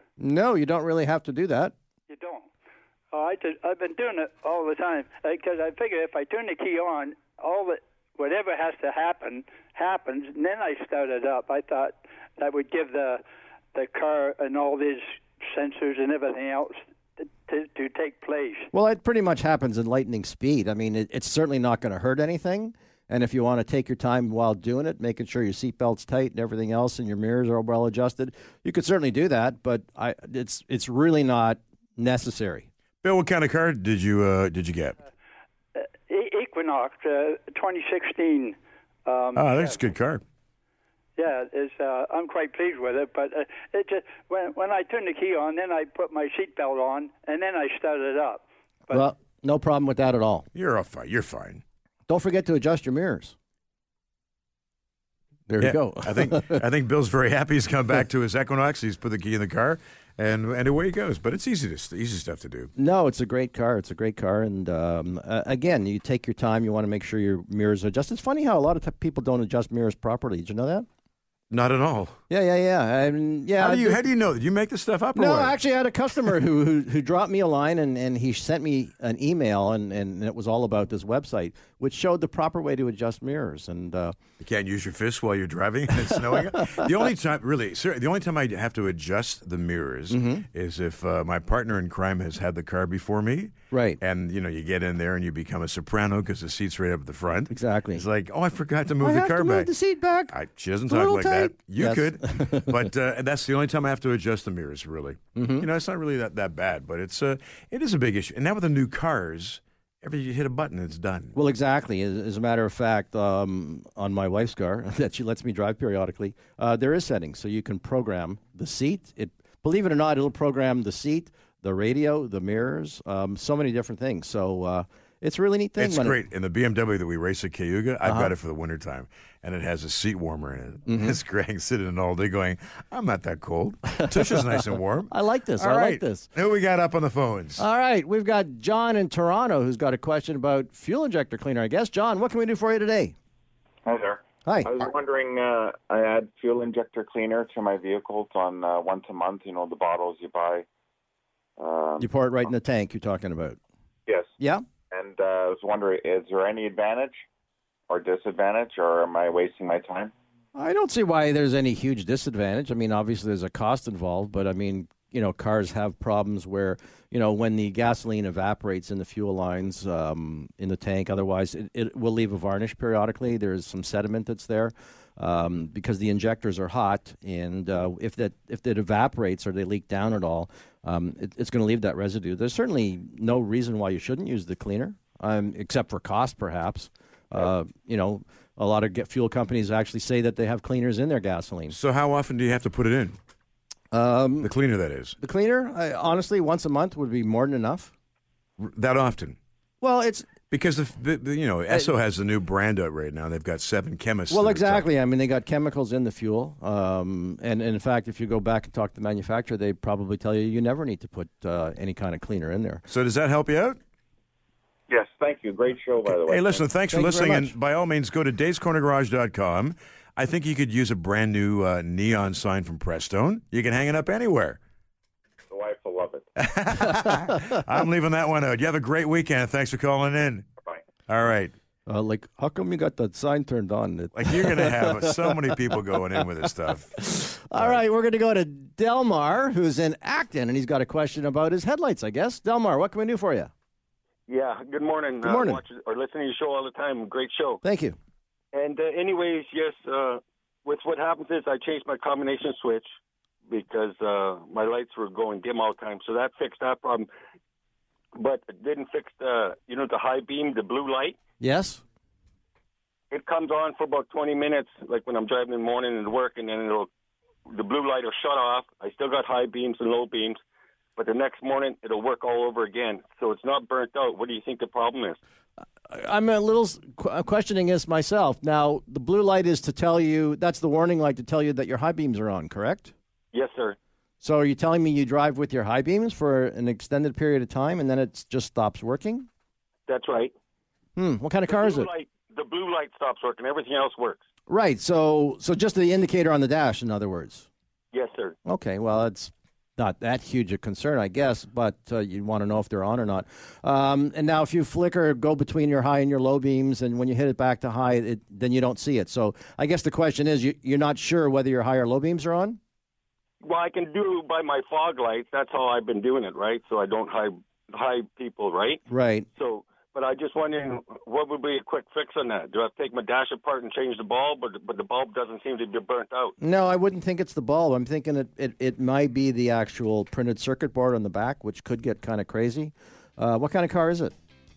No, you don't really have to do that. You don't. Oh, I just, I've been doing it all the time because I figure if I turn the key on, all that whatever has to happen happens, and then I start it up. I thought that would give the the car and all these sensors and everything else to, to, to take place. Well, it pretty much happens in lightning speed. I mean, it, it's certainly not going to hurt anything. And if you want to take your time while doing it, making sure your seatbelt's tight and everything else, and your mirrors are well adjusted, you could certainly do that. But I, it's it's really not necessary. Bill, what kind of car did you uh, did you get? E- Equinox uh, 2016. Um, Ah, that's a good car. Yeah, it's, uh, I'm quite pleased with it. But uh, it just when when I turn the key on, then I put my seatbelt on, and then I start it up. But- well, no problem with that at all. You're all fine. You're fine. Don't forget to adjust your mirrors. There you Yeah, go. I think I think Bill's very happy. He's come back to his Equinox. He's put the key in the car, and and away he goes. But it's easy to easy stuff to do. No, it's a great car. It's a great car, and um, uh, again, you take your time. You want to make sure your mirrors are adjusted. It's funny how a lot of t- people don't adjust mirrors properly. Did you know that? Not at all. Yeah, yeah, yeah. I mean, yeah. How do you just- how do you know? Did you make this stuff up? Or no, what? actually, I had a customer who, who who dropped me a line, and, and he sent me an email, and, and it was all about this website, which showed the proper way to adjust mirrors. And uh, You can't use your fist while you're driving and it's snowing. the only time, really, sir, the only time I have to adjust the mirrors Mm-hmm. is if uh, my partner in crime has had the car before me. Right. And, you know, you get in there and you become a soprano because the seat's right up at the front. Exactly. It's like, oh, I forgot to move I the have car to back. move the seat back. I, she doesn't It's a talk little like that. tight. You Yes. could. but uh, and that's the only time I have to adjust the mirrors, really. Mm-hmm. You know, it's not really that, that bad, but it's uh, it is a big issue. And now with the new cars, every you hit a button, it's done. Well, exactly. As, as a matter of fact, um, on my wife's car that she lets me drive periodically, uh, there is settings so you can program the seat. It, believe it or not, it'll program the seat, the radio, the mirrors, um, so many different things. So uh, it's a really neat thing. It's when it- Uh-huh. great. In the BMW that we race at Cayuga, I've got it for the wintertime, and it has a seat warmer in it. Mm-hmm. It's Greg sitting in all day going, I'm not that cold. Tisha's nice and warm. I like this. All I right. like this. Who we got up on the phones? All right, we've got John in Toronto who's got a question about fuel injector cleaner. I guess John, what can we do for you today? Hi there. Hi. I was wondering, uh, I add fuel injector cleaner to my vehicles on uh, once a month. You know, the bottles you buy. Um, You pour it right in the tank. You're talking about. yes. Yeah. And uh, I was wondering, is there any advantage or disadvantage, or am I wasting my time? I don't see why there's any huge disadvantage. I mean, obviously there's a cost involved, but I mean, you know, cars have problems where you know when the gasoline evaporates in the fuel lines um, in the tank. Otherwise, it, it will leave a varnish periodically. There's some sediment that's there um, because the injectors are hot, and uh, if that if it evaporates or they leak down at all, um, it, it's going to leave that residue. There's certainly no reason why you shouldn't use the cleaner, um, except for cost, perhaps. Uh, you know, a lot of ge- fuel companies actually say that they have cleaners in their gasoline. So, how often do you have to put it in? Um, the cleaner, that is. The cleaner, I, honestly, once a month would be more than enough. R- That often. Well, it's Uh, Because, the, f- the, the- you know, Esso has the new brand out right now. They've got seven chemists. well, that are talking- exactly. I mean, they got chemicals in the fuel, um, and, and in fact, if you go back and talk to the manufacturer, they probably tell you you never need to put uh, any kind of cleaner in there. So, does that help you out? Yes. Thank you. Great show, by the way. Hey, listen, thanks Thank for you very listening. much. And by all means, go to davescornergarage.com. I think you could use a brand new uh, neon sign from Prestone. You can hang it up anywhere. The wife will love it. I'm leaving that one out. You have a great weekend. Thanks for calling in. Bye. All right. Uh, like, how come you got that sign turned on? It- Like you're gonna have so many people going in with this stuff. All right, we're going to go to Delmar, who's in Acton, and he's got a question about his headlights. I guess Delmar, what can we do for you? Yeah, good morning. Good morning. Uh, watch or listen to your show all the time. Great show. Thank you. And uh, anyways, yes, uh, with what happens is I changed my combination switch because uh, my lights were going dim all the time. So that fixed that problem. But it didn't fix the, you know, the high beam, the blue light. Yes. It comes on for about 20 minutes, like when I'm driving in the morning and work, and then it'll, the blue light will shut off. I still got high beams and low beams, but the next morning it'll work all over again. So it's not burnt out. What do you think the problem is? I'm a little s- qu- uh, questioning this myself. Now, the blue light is to tell you that's the warning light to tell you that your high beams are on, correct? Yes, sir. So are you telling me you drive with your high beams for an extended period of time and then it just stops working? That's right. Hmm. What kind of car is Blue it? light, the blue light stops working. Everything else works. Right. So so just the indicator on the dash, in other words. Yes, sir. Okay. Well, it's not that huge a concern, I guess, but uh, you want to know if they're on or not. Um, and now, if you flicker, go between your high and your low beams, and when you hit it back to high, it, then you don't see it. So I guess the question is, you, you're not sure whether your high or low beams are on. Well, I can do by my fog lights. That's how I've been doing it, right? So I don't hide hide people, right? Right. So, but I just wondering what would be a quick fix on that? Do I have to take my dash apart and change the bulb? But but the bulb doesn't seem to be burnt out. No, I wouldn't think it's the bulb. I'm thinking it, it, it might be the actual printed circuit board on the back, which could get kind of crazy. Uh, what kind of car is it?